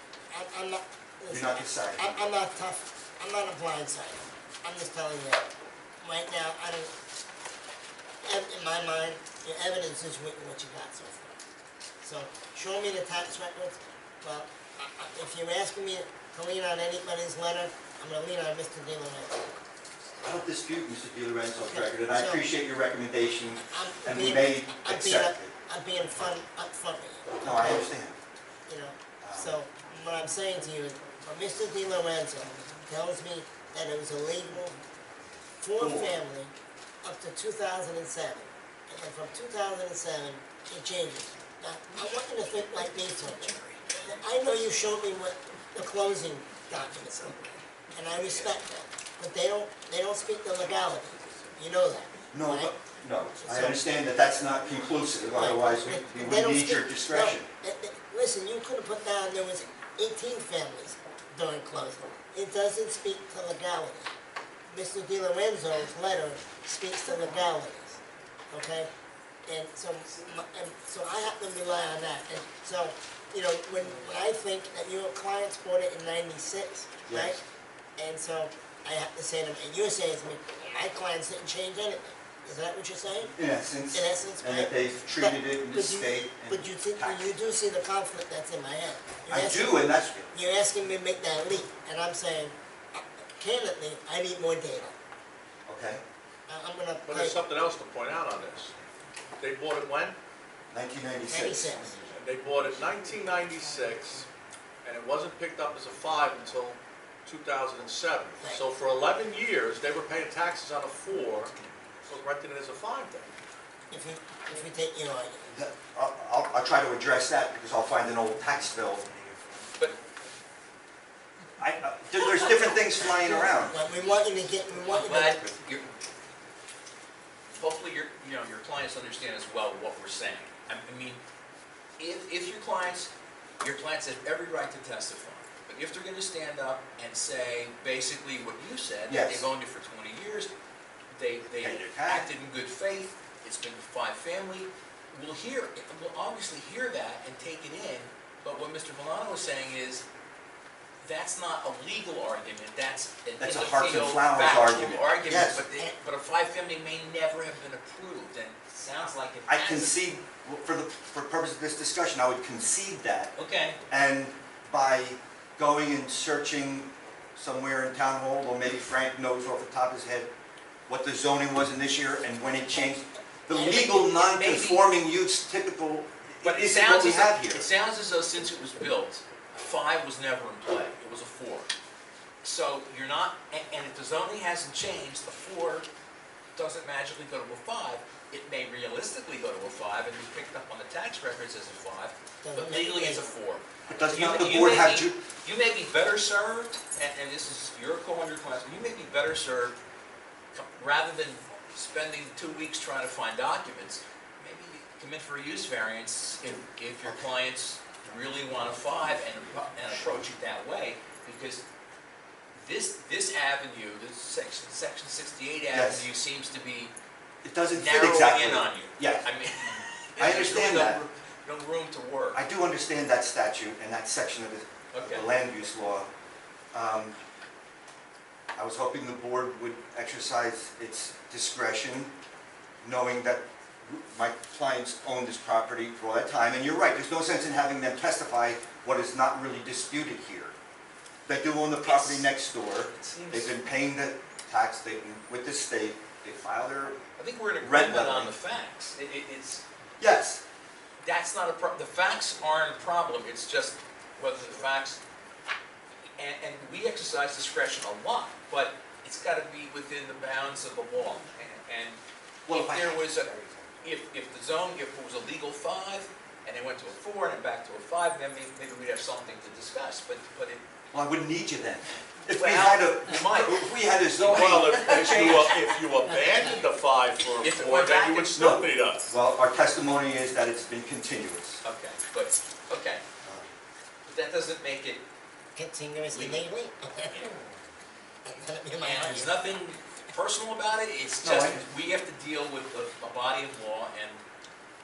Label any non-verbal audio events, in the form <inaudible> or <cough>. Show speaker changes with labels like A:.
A: I, I'm not, listen.
B: not deciding.
A: I, I'm not tough, I'm not a blindsider, I'm just telling you, right now, I don't, ev- in my mind, the evidence is with what you got so far. So, show me the tax records, well, I, I, if you're asking me to lean on anybody's letter, I'm gonna lean on Mr. Di Lorenzo.
B: I don't dispute Mr. Di Lorenzo's
A: Okay,
B: record, and I
A: so-
B: appreciate your recommendation,
A: I'm
B: and we
A: being-
B: may
A: I'm being
B: accept
A: up-
B: it.
A: I'm being fun, upfront with you.
B: No, I understand.
A: you know, so what I'm saying to you is, when Mr. Di Lorenzo tells me that it was illegal for a
B: Cool.
A: family up to two thousand and seven, and then from two thousand and seven, it changes. Now, I want you to think like me for a minute. Now, I know you showed me what the closing documents look like, and I respect that, but they don't, they don't speak the legality, you know that,
B: No,
A: right?
B: but, no, I
A: So-
B: understand that that's not conclusive,
A: Right.
B: otherwise we-
A: They-
B: we
A: they
B: would
A: don't
B: need your
A: speak-
B: discretion.
A: no, th- th- Listen, you could have put down there was eighteen families during closing. It doesn't speak to legality. Mr. Di Lorenzo's letter speaks to legalities, okay? And so, my- and so I have to rely on that. And so, you know, when, when I think that your clients bought it in ninety-six, right?
B: Yes.
A: And so I have to say to them, and you're saying to me, my clients didn't change anything. Is that what you're saying?
B: In essence,
A: In essence,
B: and
A: right?
B: that they've treated it
A: But-
B: in the
A: but you-
B: state and
A: But you think,
B: taxed.
A: you do see the conflict that's in my head. You're
B: I
A: asking-
B: do, and that's,
A: You're asking me to make that leap, and I'm saying, uh, candidly, I need more data.
B: okay,
A: I- I'm gonna
C: But
A: play
C: there's something else to point out on this. They bought it when?
B: nineteen ninety-six.
A: ninety-six.
C: They bought it nineteen ninety-six, and it wasn't picked up as a five until two thousand and seven. So for eleven years, they were paying taxes on a four, so renting it as a five then.
A: If you, if you take your argument.
B: I'll, I'll, I'll try to address that, because I'll find an old tax bill.
C: But-
B: I, uh, there- there's different things flying around.
A: But we want you to get, we want you
D: But
A: to,
D: you're, hopefully your, you know, your clients understand as well what we're saying. I I mean, if, if your clients, your clients have every right to testify, but if they're gonna stand up and say basically what you said, that
B: Yes.
D: they've owned it for twenty years, they, they
B: Pay their tax.
D: acted in good faith, it's been five family, we'll hear, we'll obviously hear that and take it in, but what Mr. Valano was saying is, that's not a legal argument, that's an
B: That's a
D: in the
B: hearts and
D: field
B: flowers
D: factual
B: argument. Yes.
D: but they- but a five family may never have been approved, and it sounds like it
B: I
D: hasn't.
B: concede, for the, for purpose of this discussion, I would concede that.
D: Okay,
B: And by going and searching somewhere in town hall, or maybe Frank knows off the top of his head what the zoning was in this year and when it changed, the
D: And
B: legal
D: maybe-
B: non-conforming use typical
D: but it
B: is what
D: sounds
B: we
D: as,
B: have
D: though-
B: here.
D: it sounds as though since it was built, a five was never in play, it was a four. So you're not, and, and if the zoning hasn't changed, a four doesn't magically go to a five. It may realistically go to a five and be picked up on the tax records as a five, but
A: Doesn't make
D: legally it's a
A: it.
D: four.
B: But does
D: You-
B: not the
D: you
B: board
D: may
B: have,
D: be-
B: ju-
D: You may be better served, and, and this is your call on your class, you may be better served, co- rather than spending two weeks trying to find documents, maybe you come in for a use variance if, if your clients really want a five and, and approach it that way, because this, this avenue, this section, section sixty-eight
B: Yes.
D: avenue seems to be
B: it doesn't fit
D: narrowing
B: exactly.
D: in on you.
B: Yes.
D: I mean.
B: I
D: <laughs> there's really
B: understand
D: no
B: that.
D: ro- No room to work.
B: I do understand that statute and that section of the
D: Okay.
B: the land use law. Um, I was hoping the board would exercise its discretion, knowing that my clients owned this property for all that time. And you're right, there's no sense in having them testify what is not really disputed here. They do own the property
D: Yes.
B: next door.
D: It seems-
B: They've been paying the tax, they've been with the state, they file their,
D: I think we're in
B: Red
D: agreement on
B: line.
D: the facts. It, it, it's,
B: yes,
D: that's not a pro, the facts aren't a problem, it's just whether the facts, and, and we exercise discretion a lot, but it's gotta be within the bounds of the law. And, and
B: Well, if
D: if
B: I-
D: there was a, if, if the zone, if it was a legal five, and it went to a four and then back to a five, then maybe, maybe we'd have something to discuss, but, but it,
B: well, I wouldn't need you then. If we
D: Well,
B: had a,
D: you might.
B: if we had a zoning.
C: Well, if, if you, uh, if you abandoned the five for a
D: If it
C: four,
D: went
C: then
D: back
C: you would
D: and-
C: still need us.
B: Well, our testimony is that it's been continuous.
D: okay, but, okay.
B: Uh,
D: But that doesn't make it,
A: continuously
D: We-
A: <laughs> legally. That'd be my
D: And
A: argument.
D: there's nothing personal about it, it's
B: No, I-
D: just, we have to deal with a, a body of law and,